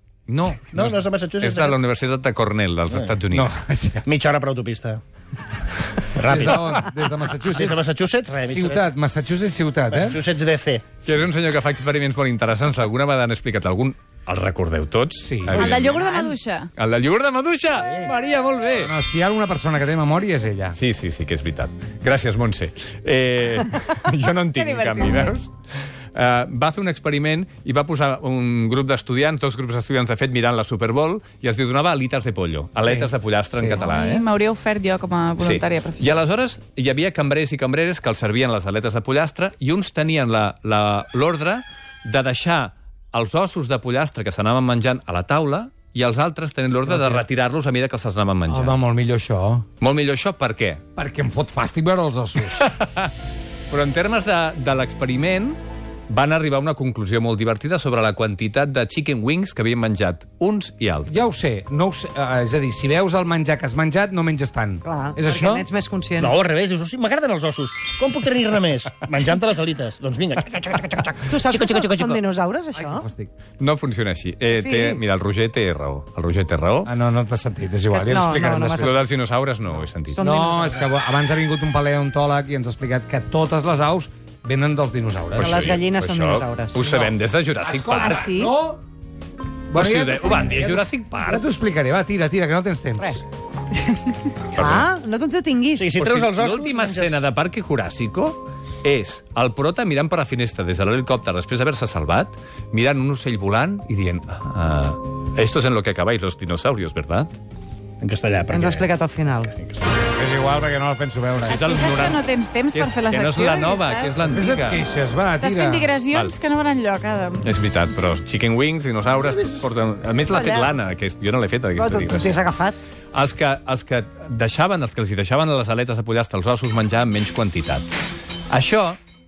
no, No, no és de Massachusetts, És de aquest. la Universitat de Cornell, dels Estats Eh, No, Units. sí. Mitja hora per autopista. Des Ràpid. de on? Des de Massachusetts? Des de Massachusetts, res, mitja hora. Ciutat, Massachusetts ciutat, eh? Massachusetts DC. Sí, és un senyor que fa experiments molt interessants. Alguna vegada n'he explicat algun. El recordeu tots? Sí. evidentment. El de iogurt de maduixa. El del iogurt de maduixa! Maria, molt bé! No, si hi ha alguna persona que té memòria és ella. Sí, sí, sí, que és veritat. Gràcies, Montse. Eh, jo no en tinc, Que en canvi, divertit. veus? Uh, va fer un experiment i va posar un grup d'estudiants, dos grups d'estudiants, de fet, mirant la Super Bowl, i els donava alitas de pollo, aletes sí. de pollastre sí. en català, eh? I M'hauria ofert jo com a voluntària. per fer. I aleshores hi havia cambrers i cambreres que els servien les aletes de pollastre i uns tenien la- la- l'ordre de deixar els ossos de pollastre que s'anaven menjant a la taula i els altres tenen l'ordre de retirar-los a mesura que se'ls anaven menjant. Home, molt millor això. Molt millor això, per què? Perquè em fot fàstic veure els ossos. Però en termes de, de l'experiment, van arribar a una conclusió molt divertida sobre la quantitat de chicken wings que havien menjat uns i altres. Ja ho sé, no ho sé. eh, és a dir, si veus el menjar que has menjat, no menges tant. Clar, és perquè això? n'ets més conscient. No, al revés, dius, "Hosti, m'agraden els ossos. Com puc tenir-ne més? Menjant-te les alites. Doncs vinga. Tu saps Xico, que xico, xico, són, són xico. dinosaures, això? Que fàstic. No funciona així. Eh, Sí. sí. té, mira, el Roger té raó. El Roger té raó. Ah, no, no t'has sentit, és igual. Que- Ja no, l'explicarem no, no m'has després. Però dels dinosaures no ho he sentit. Són No, dinosaures. és que bo- abans ha vingut un paleontòleg i ens ha explicat que totes les aus venen dels dinosaures. Però les això- gallines però són això dinosaures. Ho sabem des de Jurassic Escolta, Park. sí? No? Però si ho t'ho de- ho van dir, t'ho- Jurassic Park. Ja t'ho explicaré, va, tira, tira, que no tens temps. Res. Ah, no t'entretinguis. Sí, sí. Si Però treus els ossos, L'última menges- escena de Parque Jurásico és el prota mirant per la finestra des de l'helicòpter després d'haver-se salvat, mirant un ocell volant i dient... Ah, esto es en lo que acabáis los dinosaurios, ¿verdad? En castellà, perquè... Ens ha explicat al final. És igual, perquè no el penso veure. És Et dels queixes que 90. no tens temps Que per és- fer la Que no és secció? la nova, estàs- que és Més et l'antiga. queixes, va, Estàs tira. fent digressions Val. que no van enlloc, Adam. És veritat, però chicken wings, dinosaures... Tot porten... A més, l'ha fet Allà. l'Anna, que jo no l'he fet, No, aquesta tu, tu digressió. t'has agafat. Els que, els que deixaven, els que els hi deixaven a les aletes de pollastre, els ossos, menjar en menys quantitat. Això